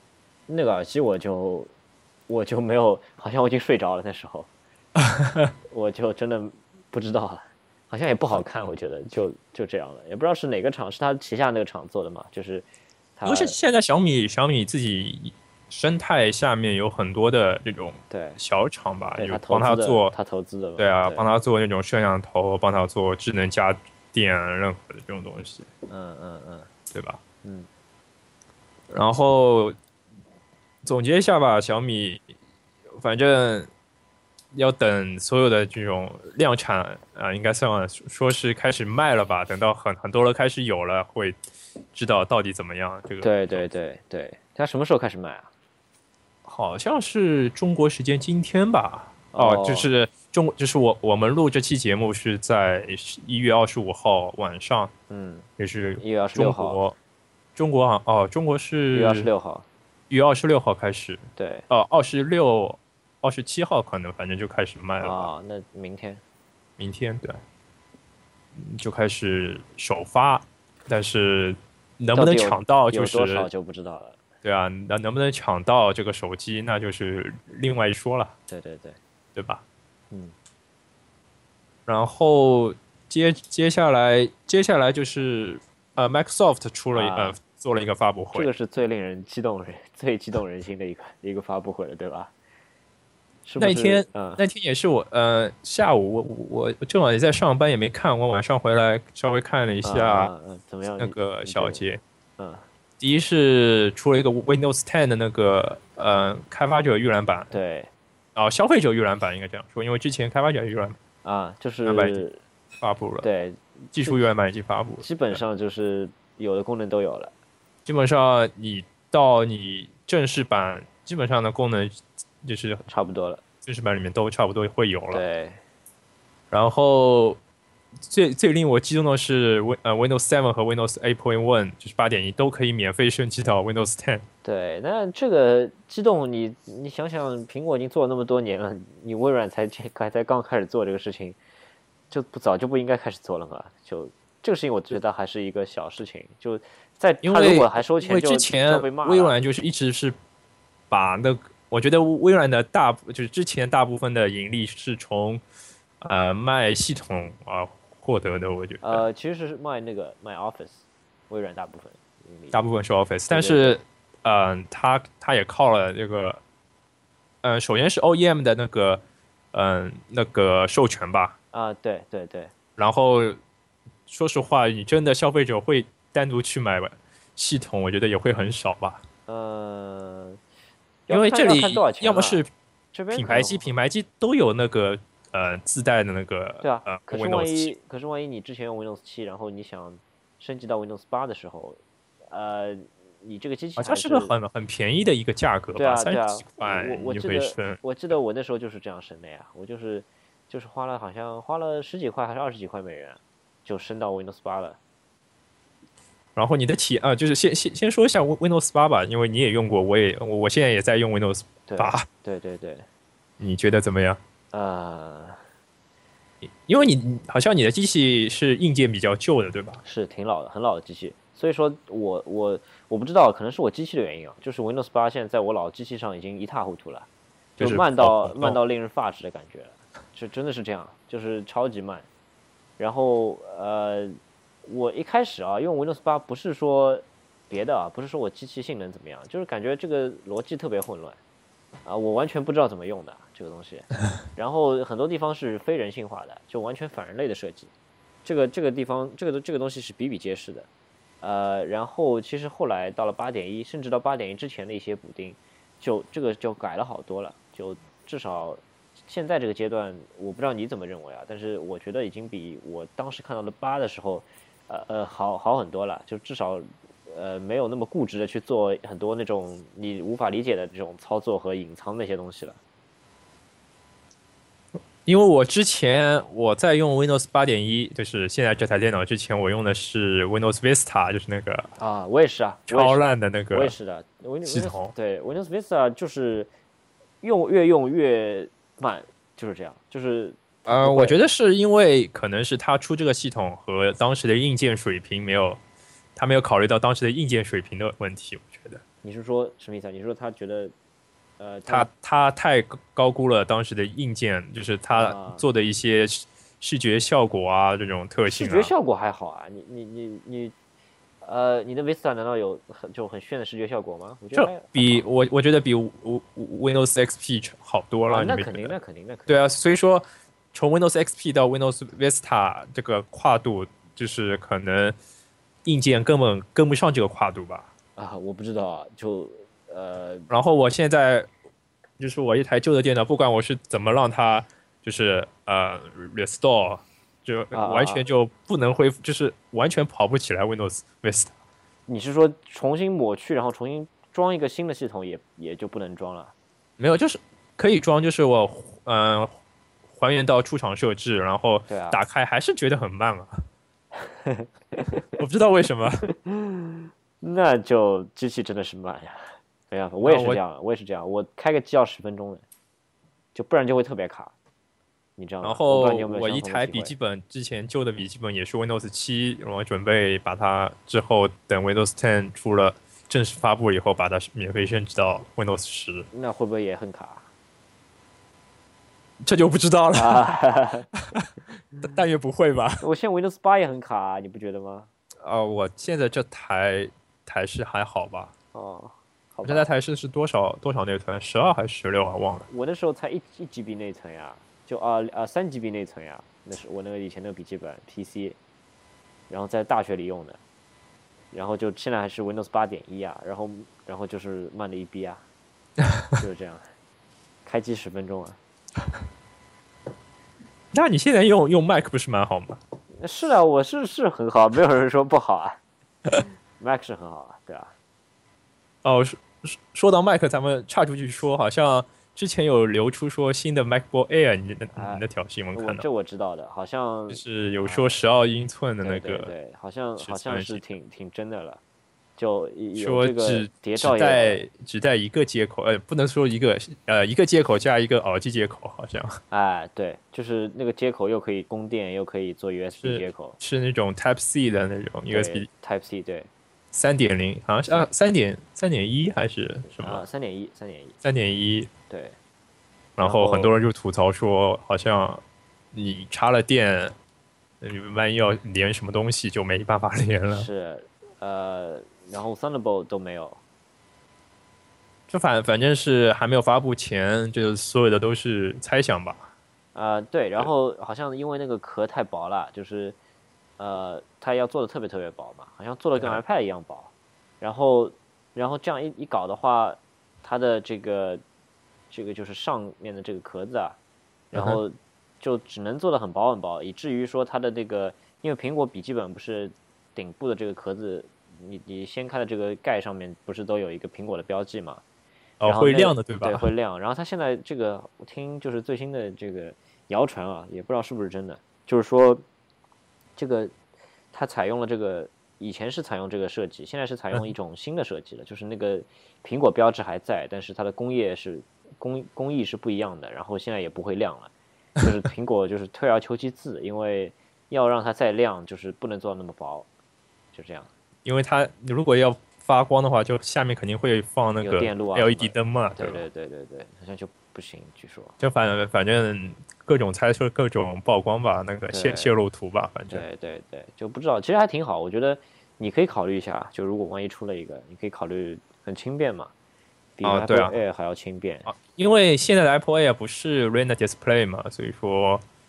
那个耳机我就我就没有，好像我已经睡着了那时 候，我就真的不知道了，好像也不好看，我觉得就就这样了，也不知道是哪个厂，是他旗下那个厂做的嘛，就是他不是现在小米小米自己生态下面有很多的这种对小厂吧，对有帮他投他资的，做，他投资的嘛，对啊，帮他做那种摄像头，帮他做智能家电，任何的这种东西，嗯嗯嗯对吧？嗯，然后总结一下吧，小米，反正要等所有的这种量产啊、应该算说是开始卖了吧。等到很很多人开始有了，会知道到底怎么样。这个对对对对，他什么时候开始卖啊？好像是中国时间今天吧？哦，哦就是中，就是我我们录这期节目是在一月二十五号晚上，嗯，也是一月二十中六号，国，中国好像哦，中国是一月二十六号， 1月26号开始。对呃，二十六、二十七号可能反正就开始卖了吧，啊，那明天明天对，嗯就开始首发，但是能不到能底有抢到就有多少是就不知道了。对啊，能能不能抢到这个手机那就是另外一说了，对对对，对吧？嗯，然后接接下来接下来就是呃，Microsoft 出了一、啊呃做了一个发布会这，个是最令人激动人、 最激动人心的一个一个发布会了，对吧？是不那一是天嗯，那天也是我呃下午我我我正好也在上班也没看，我晚上回来稍微看了一下。啊，嗯，怎么样？那你个小，节。你觉得嗯，第一是出了一个 Windows 10的那个呃开发者预览版，对啊、消费者预览版应该这样说，因为之前开发者预览版啊，就是两百几发布了，对，技术预览版已经发布了，基本上就是有的功能都有了。基本上你到你正式版，基本上的功能就是差不多了，正式版里面都差不多会有了。对，然后最最令我激动的是 Win 呃 Windows 7和 Windows 8.1就是八点一都可以免费升级到 Windows 10。对。那这个激动你，你想想，苹果已经做了那么多年了，你微软才这才才刚开始做这个事情，就不早就不应该开始做了嘛？就这个事情，我觉得还是一个小事情，就在因他如为果还收因钱为就，之就要前被骂微了软就是一直是把那个，我觉得微软的大就是之前大部分的盈利是从呃卖系统啊、获得的，我觉得。呃，其实是卖那个卖 Office，微软大部分盈利，大部分是 Office，但是，嗯、它它也靠了这个，嗯、首先是 OEM 的那个，嗯、那个授权吧。啊，对对对，然后，说实话，你真的消费者会单独去买系统，我觉得也会很少吧，呃，因为要看这里要看多少钱要么了是这边品可牌能机，品牌机都有那个呃自带的那个对啊，呃可是万 Windows 一七，可是万一你之前用 Windows 七，然后你想升级到 Windows 八的时候，呃，你这个机器好像还啊是个很很便宜的一个价格对啊吧，三对十啊几块我我你就记可以得升。我记得我那时候就是这样升的呀，我就是就是花了好像花了十几块还是二十几块美元，就升到 Windows 八了。然后你的体验啊，就是先先先说一下 Win- Windows 八吧，因为你也用过，我也我我现在也在用 Windows 对八，对对对，你觉得怎么样？呃，因为你你好像你的机器是硬件比较旧的，对吧？是挺老的，很老的机器。所以说我我我不知道，可能是我机器的原因啊，就是 Windows 八现在在我老机器上已经一塌糊涂了，就就是慢跑到跑慢到令人发指的感觉，就真的是这样，就是超级慢。然后呃，我一开始啊用 Windows 八不是说别的啊，不是说我机器性能怎么样，就是感觉这个逻辑特别混乱啊，我完全不知道怎么用的这个东西。 然后很多地方是非人性化的，就完全反人类的设计。这个这个地方，这个这个东西是比比皆是的。呃，然后其实后来到了八点一，甚至到八点一之前的一些补丁，就这个就改了好多了。就至少现在这个阶段，我不知道你怎么认为啊，但是我觉得已经比我当时看到的八的时候，呃呃，好好很多了。就至少呃没有那么固执的去做很多那种你无法理解的这种操作和隐藏那些东西了。因为我之前我在用 Windows 八点一，就是现在这台电脑之前，我用的是 Windows Vista，就是那个啊，我也是啊，我也超是烂的那我也个。是的，Windows 系统对 Windows Vista 就是用越用越慢，就是这样，就是呃，不会我觉得是因为可能是它出这个系统和当时的硬件水平没有，它没有考虑到当时的硬件水平的问题。我觉得你是说什么意思啊？你是说他觉得呃它它太高估了当时的硬件，就是它啊做的一些视视觉效果啊这种特性视啊。觉效果还好啊？你你你你呃，你的 Vista 难道有很就很炫的视觉效果吗？我觉得还这比我我觉得比 Win- Windows XP 好多了，啊你那没肯觉定，得那肯定，那肯定对啊，所以说从 Windows XP 到 Windows Vista 这个跨度，就是可能硬件根本跟不上这个跨度吧。啊！我不知道啊，就呃然后我现在就是我一台旧的电脑，不管我是怎么让它就是呃 restore，就啊啊完全就不能恢啊复，就是完全跑不起来 Windows Vista。你是说重新抹去，然后重新装一个新的系统也也就不能装了？没有，就是可以装，就是我嗯、呃还原到出厂设置，然后对啊打开还是觉得很慢 啊。我不知道为什么，那就机器真的是慢呀，没办法，我也是我这样，我也是这样，我开个机要十分钟的，就不然就会特别卡，你知道吗？然我后不知道你有没有我相一同的台体笔会记本之前旧的笔记本也是 Windows 七，我准备把它之后等 Windows Ten 出了正式发布以后，把它免费升级到 Windows 十，那会不会也很卡这就不知道了，啊？但但也不会 吧？我现在 Windows 八也很卡，你不觉得吗？啊、我现在这台台式还好吧？哦，我好吧这，台台式是多少多少内存？十二还是十六啊？忘了。我那时候才一一 GB 内存呀，就啊啊三 GB 内存呀，那是我那个以前那个笔记本 PC，然后在大学里用的，然后就现在还是 Windows 八点一啊，然后然后就是慢了一逼 啊，就是这样，开机十分钟啊，那你现在用用 Mac 不是蛮好吗？是啊，我是是很好，没有人说不 好啊，Mac 是很好啊，对啊，哦，说说说到 Mac，咱们岔出去说，好像之前有流出说新的 MacBook Air，你的啊你那条新闻我看到，这我知道的，好像就是有说十二英寸的那对对个，对，好像尺好像寸是是挺挺真的了，就有说这个只谍只照也有了带只带一个接口，呃，不能说一个，呃，一个接口加一个耳机接口，好像 哎，对，就是那个接口又可以供电，又可以做 USB 是接口是那种 Type C 的那种对 USB Type C，对，三点零，好像是啊三点三点一还是什啊，么三点一，三点一，三点一，对，然然后后很多人就吐槽说，好像你插了电，呃你万一要连什么东西就没办法连了。是，呃，然后 Thunderbolt 都没有。就反反正是还没有发布前，就是所有的都是猜想吧。啊、对，然后好像因为那个壳太薄了，就是，呃，它要做的特别特别薄嘛，好像做的跟对 iPad 一样薄，然后，然后这样一一搞的话，它的这个，这个就是上面的这个壳子啊，然后就只能做的很薄很薄，以至于说它的这个，因为苹果笔记本不是顶部的这个壳子，你你掀开的这个盖上面不是都有一个苹果的标记嘛，哦，然后会那亮的，对吧？对，会亮。然后它现在这个，我听就是最新的这个谣传啊，也不知道是不是真的，就是说这个它采用了这个以前是采用这个设计，现在是采嗯用一种新的设计了，就是那个苹果标志还在，但是它的工业是工工艺是不一样的，然后现在也不会亮了。就是苹果就是退而求其次，因为要让它再亮，就是不能做到那么薄，就这样。因为它如果要发光的话，就下面肯定会放那有个电路啊什么 LED 的灯嘛，对吧？对对对对，好像就不行，据说。就反反正各种猜测、各种曝光吧，那个对泄泄露图吧，反正对对对，就不知道，其实还挺好，我觉得你可以考虑一下，啊就如果万一出了一个，你可以考虑很轻便嘛，比啊 Apple 对啊 Air 还要轻便。啊，因为现在的 Apple Air 不是 Retina Display 嘛，所以说，